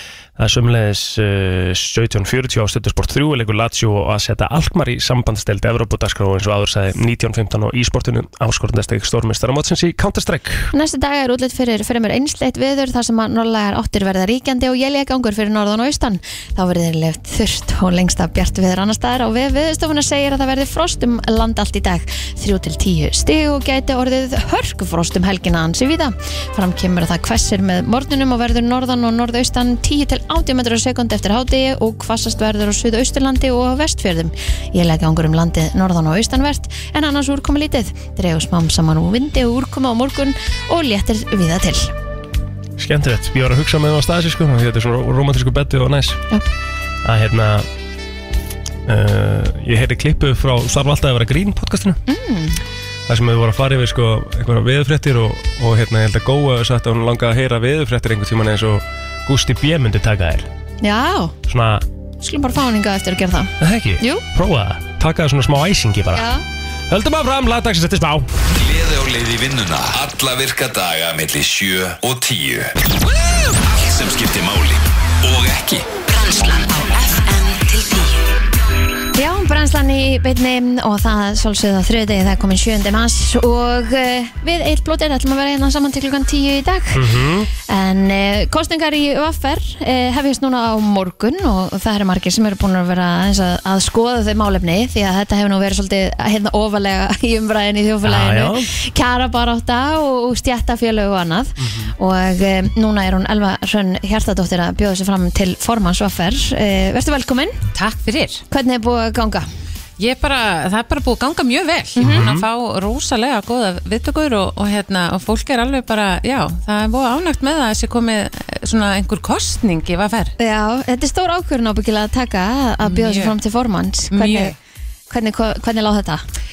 það er sömulegis uh, 17.40 á Stöðusport 3 leikur Lazio og að setja Alkmaar í sambandsteldi Evropadaskra og eins og áður sagði 19.15 á ísportinu áskorundasteg stórmestara mótsins í Counter-Strike Næstu dag er útlitt fyrir fremur einsleitt viður þar sem að norðlegar áttir verða ríkjandi og jæljagangur fyrir norðan og austan. Þá verður þeir left þurrt og lengst af bjart viður annar staðar og við viðstofuna segir að það verði frost um land allt í dag. 3-10 stig og gæti orðið hörgufrost um helgina ansi víða. Fram kemur að það hvessir með morgunum og verður norðan og norðaustan 10-11 80 metrar á sekund eftir hádegi og hvassast verður á suðausturlandi og á vestfjörðum. Ég legg ángur um landið norðan og austanvert en annars úrkomi lítið. Dregur smám saman úr vindi og úrkoma á morgun og léttir viða til. Skemmtilegt, ég var að hugsa með það á stasi sko, því þetta er svona romantísku betti og næs Já. að hérna uh, ég heyrði klippu frá þarf alltaf að vera grín podcastinu mm. þar sem við vorum að fara yfir sko einhverja veðurfréttir og, og hérna ég held að góa og sagt að hún langaði að heyra veðurfréttir einhvern tíman eins og Gusti B. myndi taka þér Já, svona, skulum bara fá hann hingað eftir að gera það. er það ekki? Jú. Prófa það, taka það svona smá æsingi bara Já. Höldum að fram, lagdagsins eftir smá Gleði á leið í vinnuna Alla virka daga millir 7 og 10 Allt sem skiptir máli Og ekki Brennslan á FM til 10 Já, brænslan í beinni og það svolsögða þriðdegi, það er komin 7. mars og uh, við eitt blótið ætlum að vera hérna saman til klukkan 10 í dag Mhm. en uh, kostningar í UFR uh, hefjast núna á morgun og það eru margir sem eru búin að vera aðeins að, að skoða þau málefni því að þetta hefur nú verið svolítið hérna ofalega í umræðinu í Já, þjófélaginu já. kjara barátta og, og stjættafélög og annað Mhm. og um, núna er hún Elva Hrönn Hjartadóttir að bjóða sér fram til formans offer. Uh, verður velkomin, Takk fyrir. hvernig er búið að ganga? Ég bara, það er bara búið að ganga mjög vel. Ég er búin að fá rosalega góða viðtökur og, og, hérna, og fólk er alveg bara, já, það er búið ánægt með það að þessi komið eh, svona einhver kostning í hvað fer. Já, þetta er stór ákvörðun ábyggilega að taka að bjóða sér Mjög. fram til formans Mjög. hvernig, hvernig, hvernig láð þetta?